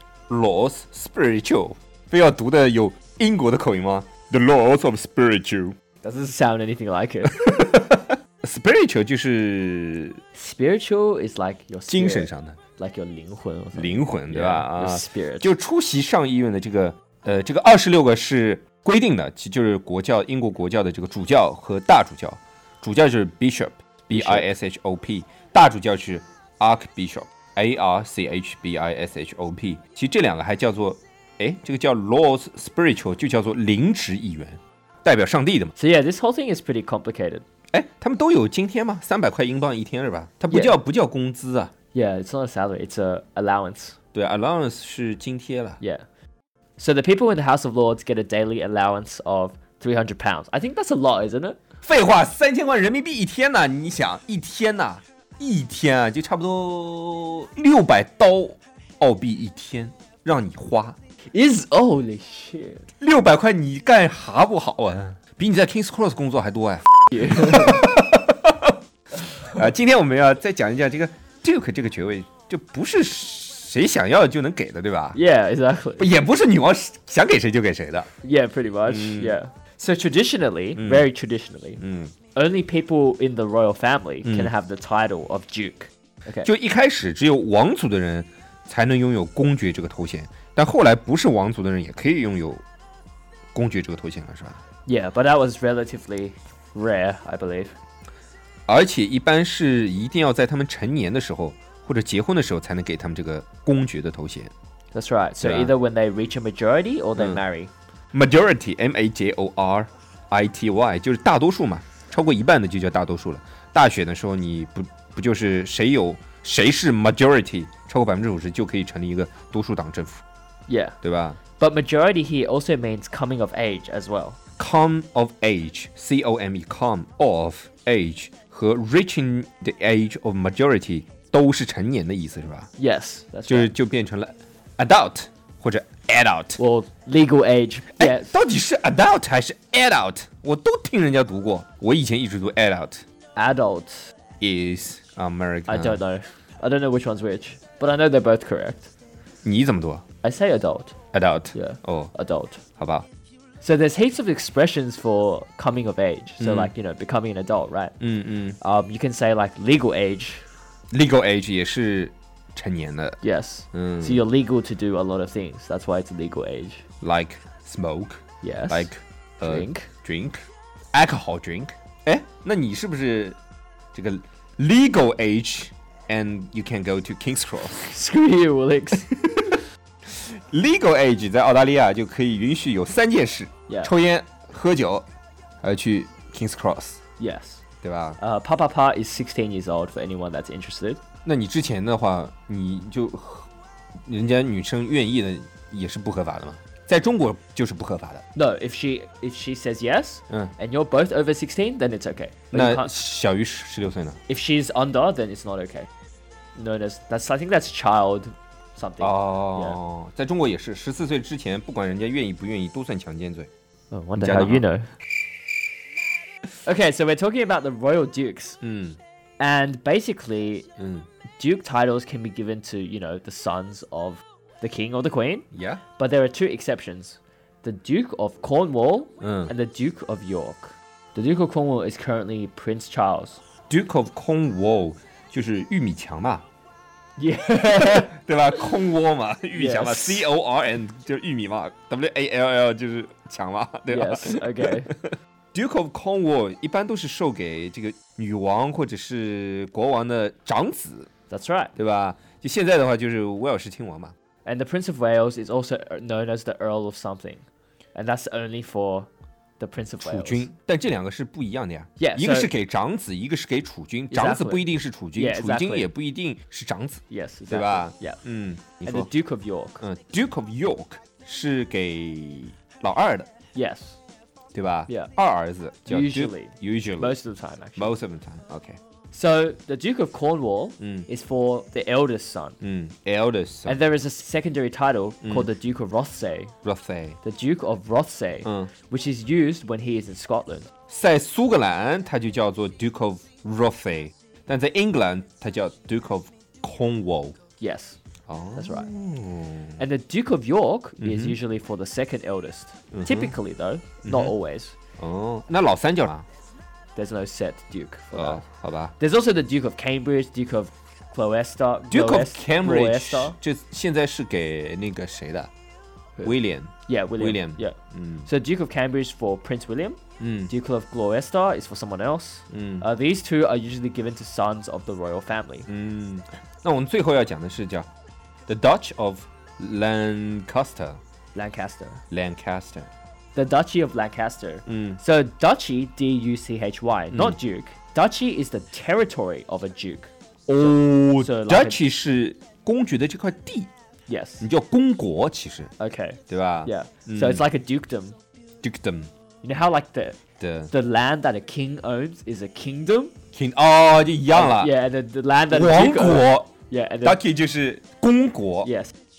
Laws Spiritual，非要读的有英国的口音吗？The Laws of Spiritual。 Doesn't sound anything like it. Spiritual 就是 spiritual is like your 精神 spirit, 上的 like your 灵魂 or something. 灵魂，对 Yeah, 吧？ your 啊， spirit. 就出席上议院的这个，呃，这个二十六个是规定的，其就是国教英国国教的这个主教和大主教，主教就是 Bishop，B I S H O P，大主教是 Archbishop，A R C H B I S H O P。其实这两个还叫做，哎，这个叫 Laws Spiritual，就叫做灵职议员，代表上帝的嘛。 So yeah, this whole thing is pretty complicated. 哎，他们都有津贴吗？三百块英镑一天是吧？它不 Yeah. 叫不叫工资啊？ Yeah, it's not a salary, it's a allowance. 对，allowance 是津贴了。 Yeah. So the people in the House of Lords get a daily allowance of three hundred pounds. I think that's a lot, isn't it? 废话，三千块人民币一天呐！你想一天呐，一天啊，就差不多六百刀澳币一天，让你花 Is holy shit. 六百块，你干啥不好啊？比你在 Kings Cross 工作还多哎、啊，今天我们要再讲一讲这个 Duke 这个爵位，这不是谁想要就能给的，对吧？ Yeah, exactly. 也不是女王想给谁就给谁的。 Yeah, pretty much. Yeah. So traditionally, very traditionally, only people in the royal family can have the title of duke. Okay. 就一开始只有王族的人才能拥有公爵这个头衔，但后来不是王族的人也可以拥有公爵这个头衔了，是吧？ Yeah, but that was relatively rare, I believe. 而且一般是一定要在他们成年的时候或者结婚的时候才能给他们这个公爵的头衔。 That's right. So Yeah. either when they reach a majority or they marry. Majority M A J O R I T Y 就是大多数嘛，超过一半的就叫大多数了。大选的时候你不不就是谁有谁是 majority 超过百分之五十就可以成立一个多数党政府， Yeah. 对吧 But majority here also means coming of age as well. ？Come of age C O M E come of age 和 reaching the age of majority 都是成年的意思是吧？ Yes, that's 就是 right. 就变成了 adult 或者 adult。 Well, legal age. 哎 Yeah,，到底是 adult 还是 adult？我都听人家读过，我以前一直读 adult。 adult. is American。 I don't know. I don't know which one's which, but I know they're both correct. 你怎么读 I say adult. ？Adult。 Yeah. 哦， Adult. 好吧。 So there's heaps of expressions for coming of age. So like you know, becoming an adult, right? 嗯嗯。 Um, you can say like legal age. Legal age 也是成年的 Yes. Mm. So you're legal to do a lot of things. That's why it's legal age. ，like smoke。 Yes. Like a Drink. Drink。Alcohol drink。哎，那你是不是这个 legal age and you can go to King's Cross？ Screw you, Alex. Legal age 在澳大利亚就可以允许有三件事 Yeah 抽烟、喝酒，还有去 King's Cross， yes. 对吧？ Uh, Papa Pa is 16 years old for anyone that's interested. 那你之前的话，你就人家女生愿意的也是不合法的嘛？在中国就是不合法的。 No, if she if she says yes, Mm. and you're both over 16, then it's okay. But you 那 can't- 小于十六岁呢？ if she's under, then it's not okay. No, that's that's I think that's child something. Oh, 哦，在中国也是，十四岁之前，不管人家愿意不愿意，都算强奸罪。 Oh, wonder Don't how know. you know. Okay, so we're talking about the royal dukes, 嗯 and basically, 嗯 duke titles can be given to you know the sons of the king or the queen, ，Yeah， but there are two exceptions: the Duke of Cornwall Mm. and the Duke of York. The Duke of Cornwall is currently Prince Charles. Duke of Cornwall 就是玉米强嘛， Yeah. 对吧？空窝嘛，玉米强嘛 Yes ，C O R N 就是玉米嘛，W A L L 就是强嘛，对吧 yes. Okay. Duke of Cornwall 一般都是授给这个女王或者是国王的长子， That's right. 对吧？就现在的话就是威尔士亲王嘛。 And the Prince of Wales is also uh, known as the Earl of something, and that's only for the Prince of 储 Wales. 君，但这两个是不一样的呀 Yeah, 一个 so- 是给长子，一个是给储君。长子呃 Exactly. 不一定是储君 Yeah, 储君 exactly. 也不一定是长子， Yes. Exactly. 对吧？ Yeah. 嗯，你 And the 说， Duke of York. 嗯，Duke of York 是给老二的， Yes. 对吧 Yeah 二儿子叫 Usually. Duke- usually Most of the time, actually. Mm. most of the time. OK， So the Duke of Cornwall is for the eldest son, 嗯，eldest and there is a secondary title called the Duke of Rothsay, Rothsay， the Duke of Rothsay, Mm. which is used when he is in Scotland. 在苏格兰它就叫做 Duke of Rothsay，但在英格兰它叫 Duke of Cornwall。 Yes, 哦 that's right. Hmm. And the Duke of York Mm-hmm. is usually for the second eldest. Typically, though, not always. 哦，那老三叫啥？ There's no set Duke for 哦 that.，好吧。 There's also the Duke of Cambridge, Duke of Gloucester, Duke of Gloucester- Cambridge Gloucester. 这现在是给那个谁的？威廉 Yeah, William. Mm. William. Yeah. So Duke of Cambridge for Prince William. Duke of Gloucester is for someone else. Mm. Uh, these two are usually given to sons of the royal family. 嗯，那我们最后要讲的是叫 The Dutch of Lancaster Lancaster. Lancaster。 The Duchy of Lancaster. Mm. So Duchy, D U C H Y, not Duke. Duchy is the territory of a Duke. 哦 so like a- ，Duchy 是公爵的这块地， Yes. 你叫公国，其实 Okay. 对吧 Mm. Yeah. Mm. So it's like a dukedom. ，Dukedom You know how like the 的 the land that a king owns is a kingdom? King 哦，就一样了。 Yeah, and the, the land that a 王 duke owns. 国 Yeah, and the ，Duchy 就是公国。 Yes.